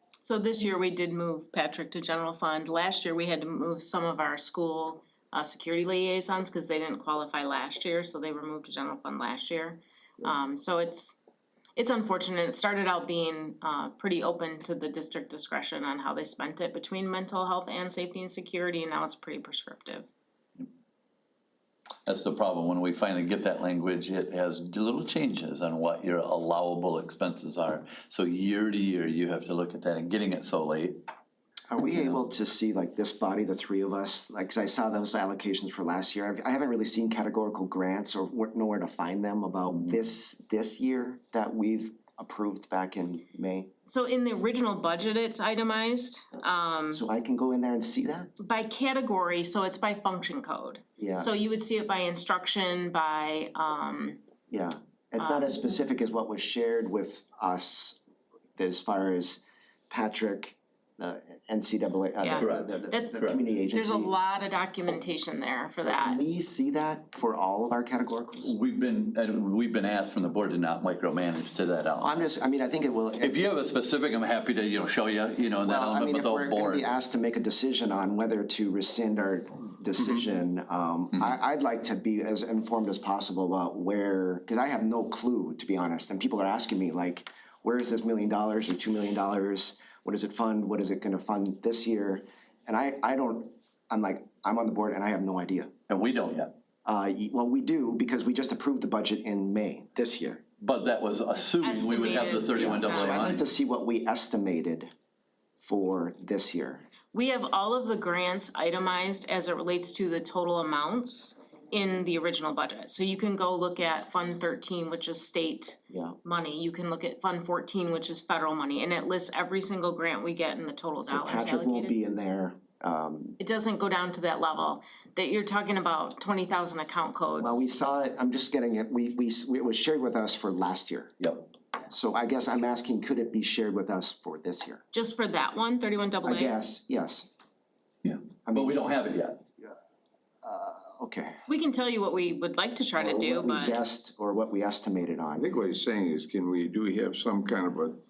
So this year we did move Patrick to general fund. Last year we had to move some of our school uh security liaisons because they didn't qualify last year, so they were moved to general fund last year. Um so it's it's unfortunate. It started out being uh pretty open to the district discretion on how they spent it between mental health and safety and security, and now it's pretty prescriptive. That's the problem, when we finally get that language, it has little changes on what your allowable expenses are. So year to year, you have to look at that, and getting it so late, Are we able to see like this body, the three of us, like, 'cause I saw those allocations for last year, I've- I haven't really seen categorical grants or wh- know where to find them about Mm-hmm. this, this year that we've approved back in May. So in the original budget, it's itemized um So I can go in there and see that? by category, so it's by function code. Yeah, So you would see it by instruction, by um yeah, it's not as specific as what was shared with us as far as Patrick, the NCAA, Yeah. uh, Correct. the- the, the, That's- the community agency. There's a lot of documentation there for Can that. we see that for all of our categoricals? we've been, and we've been asked from the board to not micromanage to that element. I'm just, I mean, I think it will, If you have a specific, I'm happy to, you know, show you, you know, that Well, I element, mean, but if we're the gonna be board. asked to make a decision on whether to rescind our Mm-hmm. decision, um, I, I'd like to be as informed as possible about where, cause I have no clue, to be honest, and people are asking me like, where is this million dollars or two million dollars? What does it fund? What is it gonna fund this year? And I, I don't, I'm like, I'm on the board and I have no idea. And we don't yet, Uh, y- well, we do, because we just approved the budget in May this year. but that was assuming we would have the Estimated, yes. thirty-one double A So I'd money. like to see what we estimated for this year. We have all of the grants itemized as it relates to the total amounts in the original budget. So you can go look at Fund thirteen, which is state Yeah. money. You can look at Fund fourteen, which is federal money, and it lists every single grant we get and the total dollars allocated. Patrick won't be in there. Um, It doesn't go down to that level, that you're talking about twenty thousand account codes. well, we saw it, I'm just getting it, we, we, it was shared with us for last year. Yep, So I guess I'm asking, could it be shared with us for this year? Just for that one, thirty-one double A. I guess, yes, yeah, but we don't have it yet. okay. We can tell you what we would like to try to do, What we but. guessed or what we estimated I on. think what he's saying is, can we, do we have some kind of a,